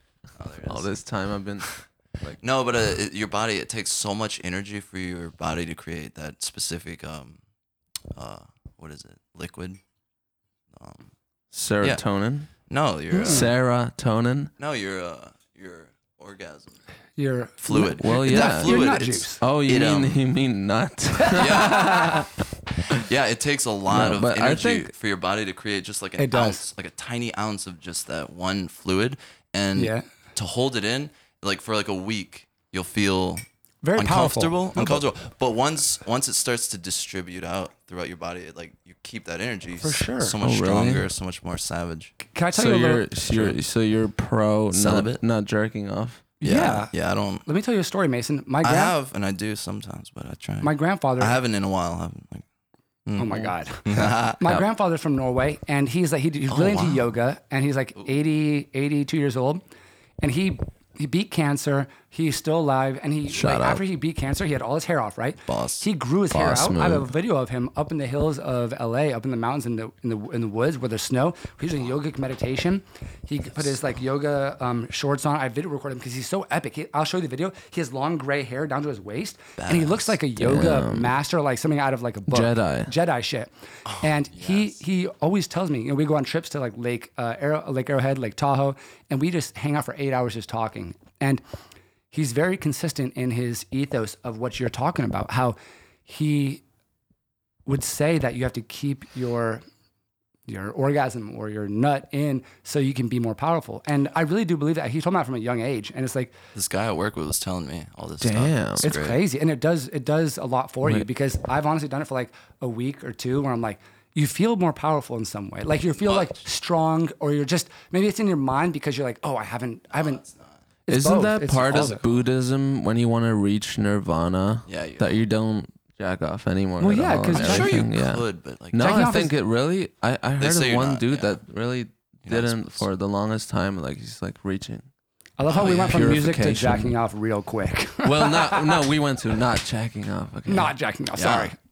there it All is. this time I've been... No, but uh, it, your body it takes so much energy for your body to create that specific um, uh, what is it? Liquid Um, Serotonin. no, you're Hmm. uh, Serotonin. no, you're uh, your orgasm Your fluid. Well, That yeah. Your fluid. nut it's- juice. Oh, you It, mean um, you mean nut? yeah. yeah, it takes a lot No, of but I energy think- for your body to create just like an It does. ounce, like a tiny ounce of just that one fluid, and Yeah. to hold it in, like for like a week, you'll feel Very uncomfortable, powerful. uncomfortable. But once once it starts to distribute out throughout your body, it, like you keep that energy for sure. so much Oh, really? stronger, so much more savage. Can I tell so you a you're, little? so you're so you're pro Celibate? not, not jerking off. Yeah. yeah. I don't. Let me tell you a story, Mason. My I grand, have, and I do sometimes, but I try. my grandfather. I haven't in a while. I haven't like. oh my god. my grandfather's from Norway, and he's like he, Oh, he's really into yoga, and he's like 80, 82 years old, and he he beat cancer. He's still alive, and he like, out. after he beat cancer, he had all his hair off, right? Boss. He grew his hair Boss out. I have a move. video of him up in the hills of L.A., up in the mountains in the in the in the woods where there's snow. He's doing yogic meditation. He put his like yoga um, shorts on. I video recorded him because he's so epic. He, I'll show you the video. He has long gray hair down to his waist, and he looks like a yoga master, like something out of like a book. Jedi. Jedi shit. and he he always tells me, you know, we go on trips to like Lake uh, Arrow, Lake Arrowhead, Lake Tahoe, and we just hang out for eight hours just talking. And he's very consistent in his ethos of what you're talking about. How he would say that you have to keep your your orgasm or your nut in so you can be more powerful. And I really do believe that. He told me that from a young age, and it's like This guy I work with was telling me all this Damn. stuff. it's great. crazy, and it does it does a lot for you because I've honestly done it for like a week or two, where I'm like, you feel more powerful in some way, like you feel like strong, or you're just maybe it's in your mind because you're like, oh, I haven't, I haven't. it's Isn't both. that It's part all of it. Buddhism when you want to reach nirvana? Yeah, you- that you don't jack off anymore. Well, at yeah, all 'cause and I'm sure you everything, yeah. could, but like No, Jacking I off is- think it really. I, I heard say of you're one not, dude yeah. that really not didn't supposed for the longest time. Like he's like reaching. I love how we went from music to Purification. jacking off real quick. Well, not no. We went to not jacking off. Okay. Not jacking off. yeah, Sorry. Oh,